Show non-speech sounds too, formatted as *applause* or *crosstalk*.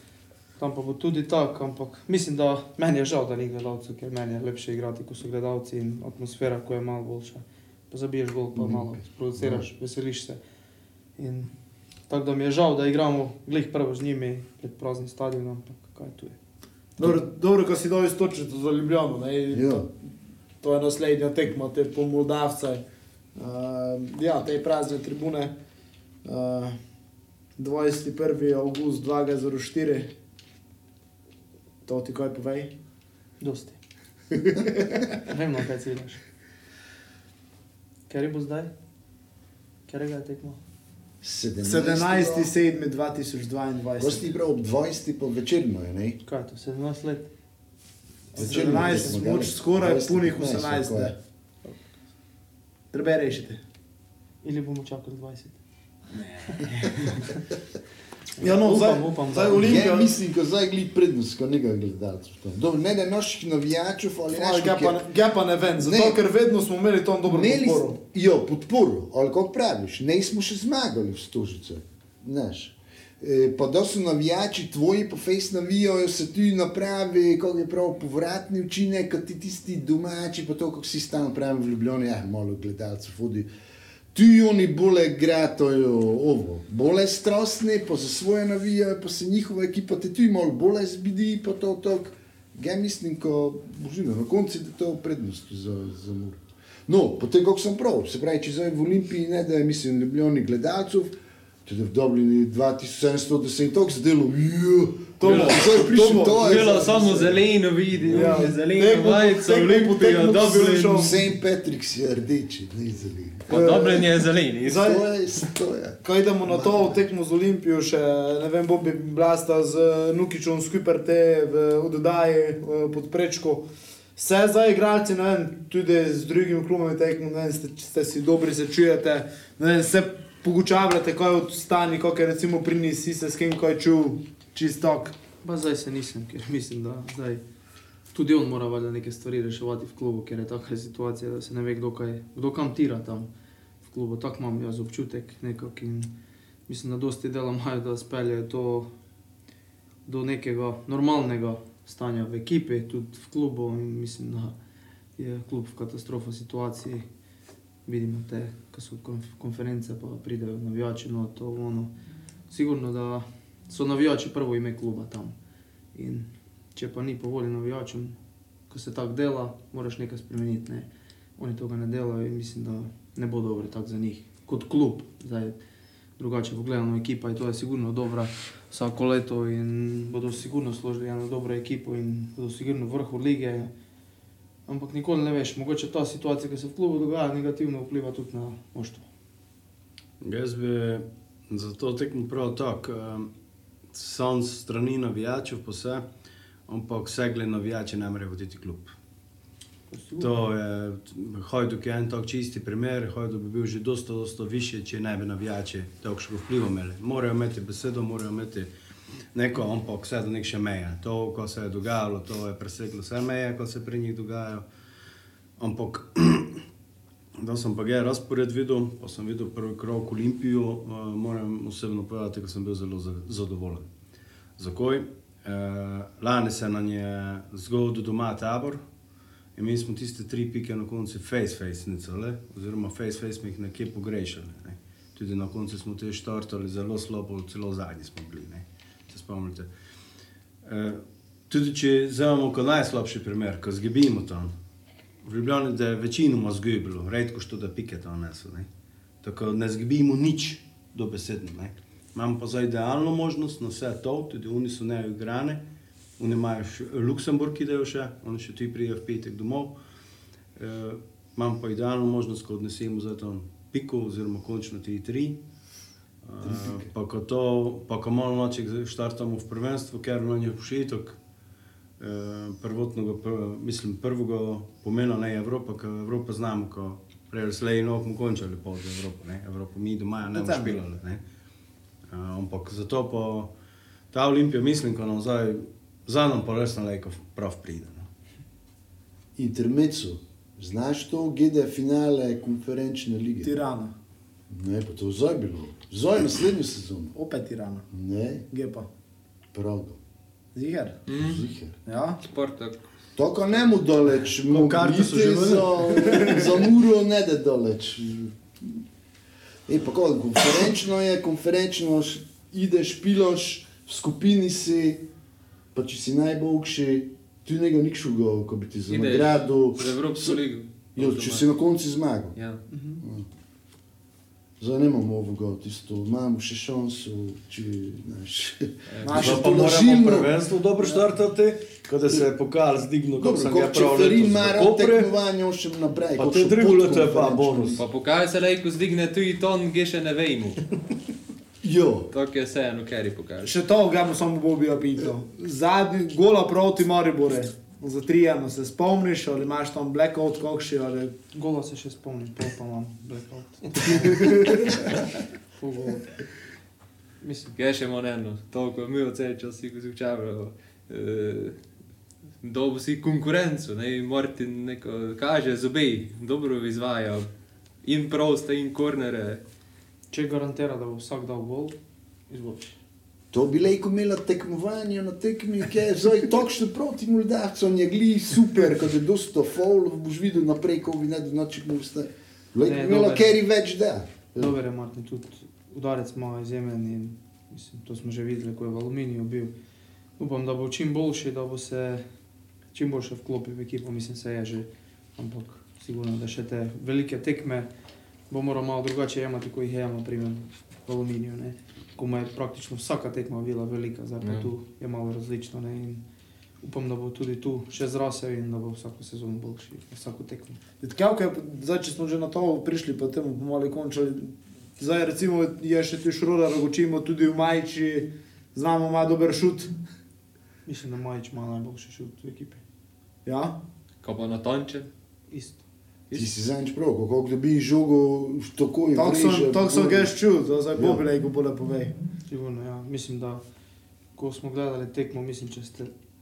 tam pa bo tudi tako, ampak mislim, da meni je žal, da ni gledalcev, ker meni je lepše igrati, ko so gledalci in atmosfera, ko je malo boljša. Pa zabiješ gol, pa Mhm. malo sprovociraš, veseliš se. In tako da mi je žal, da igramo glih prvo z njimi pred praznim stadionom, ampak kaj tu je. Dobro, dobro, ko si dal istočnico za Ljubljano. Ne? Ja. To je naslednja tekma, te po Moldavce. Uh, ja, te prazne tribune. Uh, 21. august 2004. To ti kaj povej? Dosti. Vem, na kaj ciljaš. Ker je bo zdaj? Ga je tekmo? 17. 7. Ko si 2022. bral ob 20, pa večerno je, ne? Kaj je to, 17 let? Večerno 17, tekmo, moč skoraj 20, punih 15, 18. tako je. ne. Treba rešiti. Ili bomo čakali 20? *laughs* Ja, no, Upam, zdaj, upam, zdaj da- Olimpija. Ja, mislim, ko zdaj gledi prednost, ko nekaj gledalcev. Dobro, ne da naših navijačev ali Ja, naših. ga pa, ga pa ne vem, zato Ne. ker vedno smo imeli tam dobro Imeli podporo. Jo, podporo, ali kako praviš, ne smo še zmagali v Stožice. Znaš. E, pa da so navijači tvoji, pa fejs navijajo, se tu napravi, kako je prav povratni učinek, kot ti tisti domači, pa to, kako si stalno pravi v Ljubljani, ja, malo gledalcev vodi. Tu oni bolje gratajo ovo, bolje strastni, pa za svoje navijajo, pa se njihova ekipa te tu malo bolje zbidi, pa to tako. Ja mislim, ko božino, na koncu je to prednost za, za mur. No, potem kako sem prav, se pravi, če zdaj v Olimpiji ne da je, mislim, ljubljeni gledalcev, tudi v Dublini 2710, tako zdelo, jo, to bo, zdaj prišel, to je. Bilo samo zeleno vidi, Ja. zeleno po- majico, tekmo po Olimpija, tekmo Dublin. poslušal. St. Patrick's je rdeči, ne zelen. Pa Dublin je zeleni. Zdaj- To je, to je. Ko idemo na to tekmo z Olimpijo, še ne vem, Bobbi Blasta z Nukičem skupaj te v oddaji eh, pod prečko. Vse zdaj, igralci, ne vem, tudi z drugimi klubami tekmo, ne vem, ste, ste si dobri, se čujete, ne vem, se pogučavljate, kaj od stani, kako je recimo pri nisi se s kim kaj čul, čistok. Pa zdaj se nisem, ker mislim, da zdaj tudi on mora valjda neke stvari reševati v klubu, ker je taka situacija, da se ne ve, kdo, kaj, kdo kam tira tam v klubu. Tako imam jaz občutek nekak in mislim, da dosti dela imajo, da speljejo to do nekega normalnega stanja v ekipi, tudi v klubu in mislim, da je klub v katastrofa situaciji. Vidimo te, ko so konf konference, pa pridejo navijači, no to ono. Sigurno, da so navijači prvo ime kluba tam. In če pa ni po volji navijačem, ko se tako dela, moraš nekaj spremeniti. Ne? Oni tega ne delajo in mislim, da ne bo dobro tako za njih. Kot klub, zdaj drugače pogledano, ekipa je to je sigurno dobra vsako leto in bodo sigurno složili eno dobro ekipo in bodo sigurno vrhu lige. Ampak nikoli ne veš, mogoče ta situacija, ki se v klubu dogaja, negativno vpliva tudi na moštvo. Jaz bi za to tekmo prav tako, um, sam strani navijačev, pa vse, ampak vse glede navijače ne more voditi klub. To je, Hajduk je en tak čisti primer, Hajduk bi bil že dosta, dosta više, če ne bi navijači takšnega vpliva imeli. Morajo imeti besedo, morajo imeti neko, ampak vse do neke meje. To, ko se je dogajalo, to je preseglo vse meje, ko se pri njih dogajajo. Ampak da sem pa ga razpored videl, pa sem videl prvi krok Olimpijo, uh, moram osebno povedati, da sem bil zelo za- zadovoljen. Zakaj? Uh, lani se nam je zgodil doma tabor. Imeli smo tiste tri pike na koncu, face face, nicele, oziroma face face smo jih nekje pogrešali. Ne. Tudi na koncu smo te štartali zelo slabo, celo zadnji smo bili. Ne. Se spomnite. E, tudi če vzamemo kot najslabši primer, ko zgibimo tam, v Ljubljani da je večinoma zgibilo, redko što da pike tam neso. Ne. Tako ne zgibimo nič dobesedno. Ne. Imamo pa za idealno možnost na vse to, tudi oni so neuigrane. Oni imajo še Luksemburg, ki dajo še, oni še ti prijejo v petek domov. E, imam pa idealno možnost, ko odnesemo za to piko, oziroma končno ti tri. E, pa ko to, pa ko malo noče štartamo v prvenstvo, ker nam je pošitok, e, prvotnega, pr, mislim, prvega pomena ne Evropa, ker Evropa znamo, ko prej slej in okmo končali pol za Evropo, ne, Evropo mi doma ne bomo špilali, ne. E, ampak zato pa ta Olimpija, mislim, ko nam zdaj, za nam pa res na lejko prav pride. No. Intermezzo. Znaš to, GD finale konferenčne lige? Tirana, Ne, pa to zdaj bilo. Zdaj naslednjo sezono. opet Tirana, Ne, Gepa. pravda. Ziger. Ziher. Ja, Spartak. Tako ne mu daleč, mu karte so že za, za muro ne da daleč. E, pa kako, konferenčno je, konferenčno ideš, piloš, v skupini si, pa če si najboljši, ti njega nič šugo, ko bi ti za nagrado. v Evropsko ligo. Jo, če si na koncu zmagal. Ja. Zdaj nemamo ovoga, tisto, imamo še šanso, če, znaš, *laughs* Naše pa moramo tolažilno. prvenstvo dobro štartati, ko da se je pokal zdignil, Dobro, sem ko ga če prav Ferin letos v mara Kopre, tekmovanje, on še naprej. pa te drugo leto je pa bonus. Pa pokaj se lejko zdigne tudi ton, gdje še ne vejmu. *laughs* Jo, Tako je vseeno, ker je pokal. še to, ga bom samo Bobijo pitao. Zadnji gola proti Maribore. Za tri eno se spomniš, ali imaš tam blackout kokši, ali Gola se še spomnim, pol pa imam blackout. *laughs* Mislim, Kaj še imamo eno, toliko mi odsej časi, ko si včavljamo. E, Dobo si konkurenco, ne, Martin neko kaže zobe, dobro izvaja. In proste, in kornere. če garantira, da bo vsak dal gol, izvoliš. To bi lejko imela tekmovanje na tekmi, ki je zdaj točno proti Moldavcem, je gli super, ko je dosto faul, boš videl naprej, ko bi ne do noči mu ste. Lejko Ne, imela keri več da. Dober je Martin, tudi udarec ima izjemen in mislim, to smo že videli, ko je v aluminiju bil. Upam, da bo čim boljši, da bo se čim boljše vklopil v ekipo, mislim, se je že, ampak sigurno, da še te velike tekme bo moral malo drugače jemati, kot jih je jemal, primer v aluminiju, ne. Ko mu je praktično vsaka tekma bila velika, zdaj pa Ja. tu je malo različno, ne, in upam, da bo tudi tu še zrasel in da bo vsako sezono boljši, vsako tekmo. Je, zdaj, če smo že na to prišli, pa temu bomo malo končali. Zdaj, recimo, je še ti šroda, rogočimo tudi v Majči, znamo, ima dober šut. Mislim, da Majič ima najboljši šut v ekipi. Ja, Ko pa natančen. Isto. Ti si zanj prav, kako dobi žogo, tako je tako sem, tako sem ga še čul, da zdaj Ja. Bobi lejko bolje povej. Sigurno, ja. Mislim, da ko smo gledali tekmo, mislim, če ste